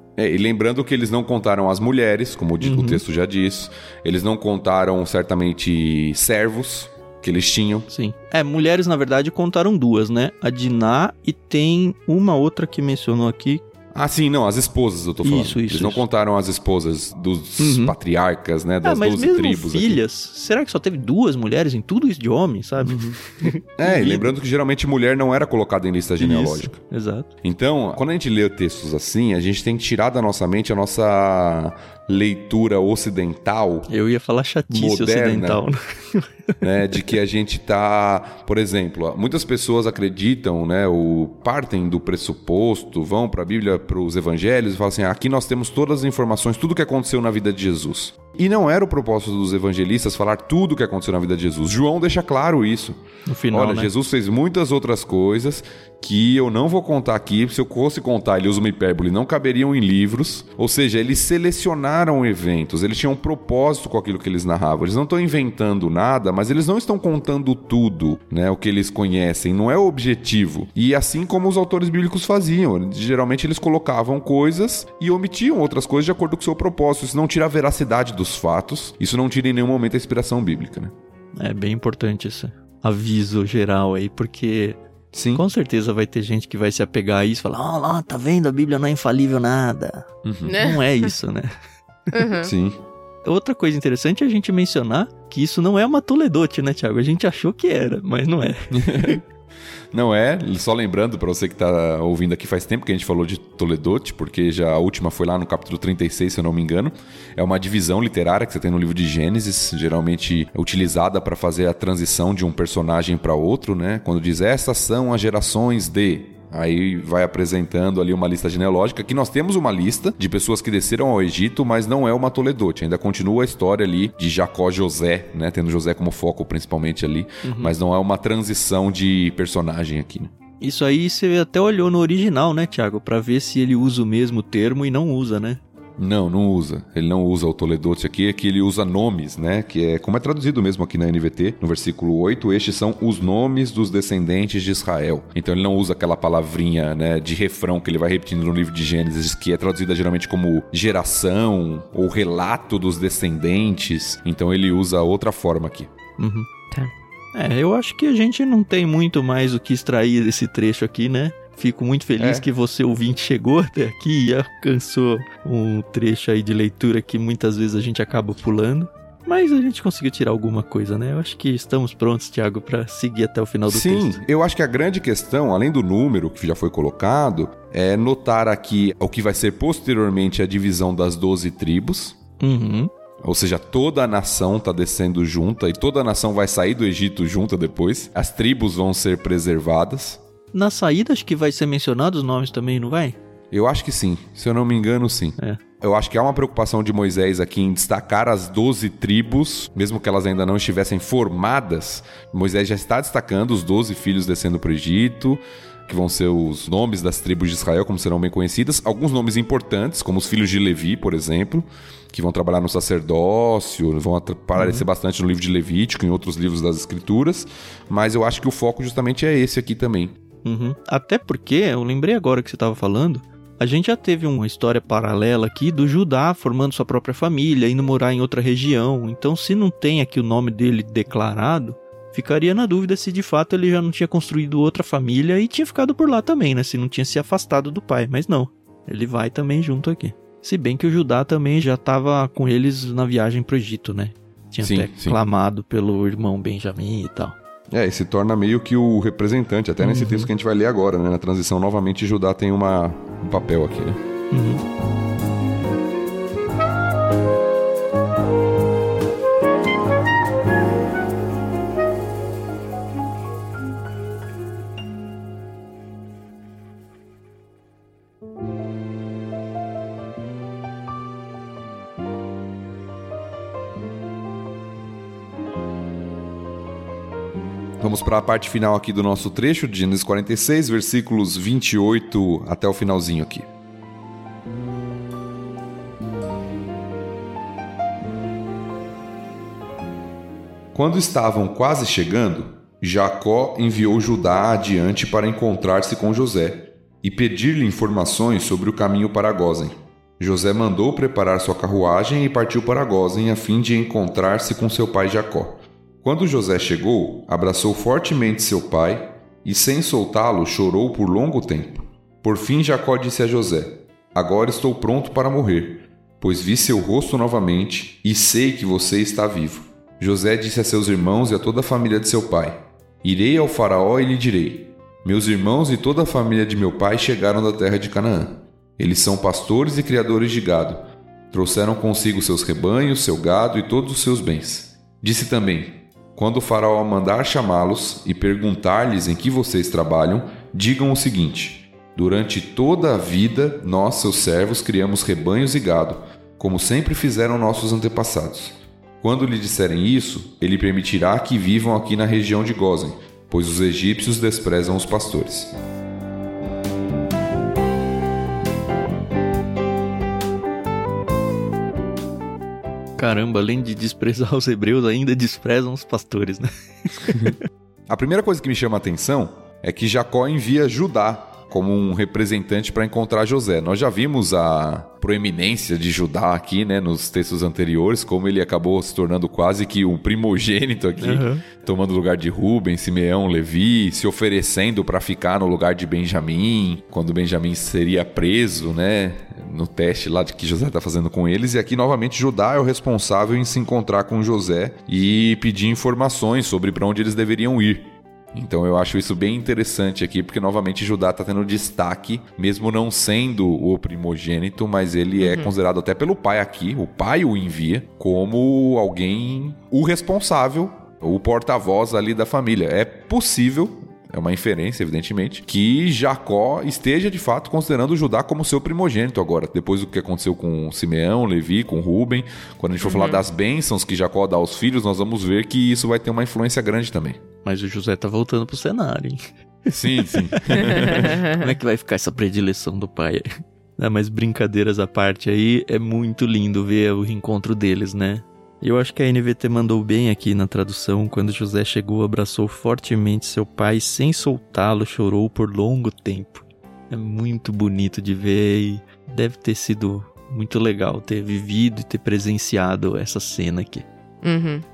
É, e lembrando que eles não contaram as mulheres, como o di- o Uhum. texto já diz, eles não contaram certamente servos que eles tinham. Sim. É, mulheres, na verdade, contaram duas, né? A Diná e tem uma outra que mencionou aqui. Ah, sim, não, as esposas eu tô falando. Isso, isso, Eles não isso. contaram as esposas dos Uhum. patriarcas, né? Ah, Das mas 12 mesmo tribos. aqui. filhas, será que só teve duas mulheres em tudo isso de homem, sabe? É, e lembrando que geralmente mulher não era colocada em lista genealógica. Isso, exato. Então, quando a gente lê textos assim, a gente tem que tirar da nossa mente a nossa leitura ocidental, Eu ia falar chatice Moderna. ocidental. né? né, de que a gente tá, por exemplo, muitas pessoas acreditam, né, o partem do pressuposto, vão para a Bíblia, para os evangelhos e falam assim: aqui nós temos todas as informações, tudo que aconteceu na vida de Jesus. E não era o propósito dos evangelistas falar tudo o que aconteceu na vida de Jesus. João deixa claro isso. No final, Olha, né? Jesus fez muitas outras coisas que eu não vou contar aqui. Se eu fosse contar, ele usa uma hipérbole, não caberiam em livros. Ou seja, eles selecionaram eventos, eles tinham um propósito com aquilo que eles narravam. Eles não estão inventando nada, mas eles não estão contando tudo, né? O que eles conhecem, não é o objetivo. E assim como os autores bíblicos faziam, geralmente eles colocavam coisas e omitiam outras coisas de acordo com o seu propósito. Isso não tira a veracidade dos fatos, isso não tira em nenhum momento a inspiração bíblica, né? É bem importante esse aviso geral aí, porque Sim. com certeza vai ter gente que vai se apegar a isso e falar: Ó, lá, tá vendo? A Bíblia não é infalível nada. Né? Não é isso, né? Uhum. Sim. Outra coisa interessante é a gente mencionar que isso não é uma Toledote, né, Thiago? A gente achou que era, mas não é. Não é, só lembrando para você que tá ouvindo aqui faz tempo que a gente falou de Toledote, porque já a última foi lá no capítulo 36, se eu não me engano. É uma divisão literária que você tem no livro de Gênesis, geralmente utilizada para fazer a transição de um personagem para outro, né? Quando diz essas são as gerações de Aí vai apresentando ali uma lista genealógica, que nós temos uma lista de pessoas que desceram ao Egito, mas não é uma Toledote. Ainda continua a história ali de Jacó José, né? Tendo José como foco principalmente ali, mas não é uma transição de personagem aqui, né? Isso aí você até olhou no original, né, Thiago? Pra ver se ele usa o mesmo termo e não usa, né? Não, não usa. Ele não usa o Toledote aqui, é que ele usa nomes, né? Que é como é traduzido mesmo aqui na NVT, no versículo 8, estes são os nomes dos descendentes de Israel. Então ele não usa aquela palavrinha, né, de refrão que ele vai repetindo no livro de Gênesis, que é traduzida geralmente como geração ou relato dos descendentes. Então ele usa outra forma aqui. Uhum. Tá. É, eu acho que a gente não tem muito mais o que extrair desse trecho aqui, né? Fico muito feliz É. que você, ouvinte, chegou até aqui e alcançou um trecho aí de leitura que muitas vezes a gente acaba pulando. Mas a gente conseguiu tirar alguma coisa, né? Eu acho que estamos prontos, Thiago, pra seguir até o final do Sim, texto. eu acho que a grande questão, além do número que já foi colocado, é notar aqui o que vai ser posteriormente a divisão das 12 tribos. Uhum. Ou seja, toda a nação está descendo junta e toda a nação vai sair do Egito junta depois. As tribos vão ser preservadas. Na saída, acho que vai ser mencionado os nomes também, não vai? Eu acho que sim. Se eu não me engano, sim. É. Eu acho que há uma preocupação de Moisés aqui em destacar as 12 tribos, mesmo que elas ainda não estivessem formadas. Moisés já está destacando os 12 filhos descendo para o Egito, que vão ser os nomes das tribos de Israel, como serão bem conhecidas. Alguns nomes importantes, como os filhos de Levi, por exemplo, que vão trabalhar no sacerdócio, vão aparecer uhum. bastante no livro de Levítico, em outros livros das Escrituras. Mas eu acho que o foco justamente é esse aqui também. Uhum. Até porque, eu lembrei agora que você estava falando, a gente já teve uma história paralela aqui do Judá formando sua própria família, indo morar em outra região. Então, se não tem aqui o nome dele declarado, ficaria na dúvida se de fato ele já não tinha construído outra família e tinha ficado por lá também, né? Se não tinha se afastado do pai. Mas não, ele vai também junto aqui. Se bem que o Judá também já estava com eles na viagem para o Egito, né? Tinha sim, até sim. clamado pelo irmão Benjamim e tal. É, e se torna meio que o representante, até nesse uhum. texto que a gente vai ler agora, né? Na transição, novamente, Judá tem uma, um papel aqui, né? Uhum. Vamos para a parte final aqui do nosso trecho, de Gênesis 46, versículos 28 até o finalzinho aqui. Quando estavam quase chegando, Jacó enviou Judá adiante para encontrar-se com José e pedir-lhe informações sobre o caminho para Gozen. José mandou preparar sua carruagem e partiu para Gozen a fim de encontrar-se com seu pai Jacó. Quando José chegou, abraçou fortemente seu pai e, sem soltá-lo, chorou por longo tempo. Por fim, Jacó disse a José: Agora estou pronto para morrer, pois vi seu rosto novamente e sei que você está vivo. José disse a seus irmãos e a toda a família de seu pai: Irei ao Faraó e lhe direi: Meus irmãos e toda a família de meu pai chegaram da terra de Canaã. Eles são pastores e criadores de gado. Trouxeram consigo seus rebanhos, seu gado e todos os seus bens. Disse também: quando o faraó mandar chamá-los e perguntar-lhes em que vocês trabalham, digam o seguinte: Durante toda a vida, nós, seus servos, criamos rebanhos e gado, como sempre fizeram nossos antepassados. Quando lhe disserem isso, ele permitirá que vivam aqui na região de Gozen, pois os egípcios desprezam os pastores. Caramba, além de desprezar os hebreus, ainda desprezam os pastores, né? a primeira coisa que me chama a atenção é que Jacó envia Judá como um representante para encontrar José. Nós já vimos a proeminência de Judá aqui, né, nos textos anteriores, como ele acabou se tornando quase que um primogênito aqui, uhum. tomando o lugar de Rubem, Simeão, Levi, se oferecendo para ficar no lugar de Benjamim, quando Benjamim seria preso, né, no teste lá de que José está fazendo com eles. E aqui novamente Judá é o responsável em se encontrar com José e pedir informações sobre para onde eles deveriam ir. Então eu acho isso bem interessante aqui, porque novamente Judá está tendo destaque, mesmo não sendo o primogênito, mas ele é uhum. é considerado até pelo pai aqui, o pai o envia, como alguém, o responsável, o porta-voz ali da família. É possível, é uma inferência, evidentemente, que Jacó esteja de fato considerando Judá como seu primogênito agora, depois do que aconteceu com Simeão, Levi, com Ruben. Quando a gente for uhum. falar das bênçãos que Jacó dá aos filhos, nós vamos ver que isso vai ter uma influência grande também. Mas o José tá voltando pro cenário, hein? Sim, sim. Como é que vai ficar essa predileção do pai? mas brincadeiras à parte aí, é muito lindo ver o reencontro deles, né? Eu acho que a NVT mandou bem aqui na tradução. Quando José chegou, abraçou fortemente seu pai, sem soltá-lo, chorou por longo tempo. É muito bonito de ver e deve ter sido muito legal ter vivido e ter presenciado essa cena aqui. Uhum.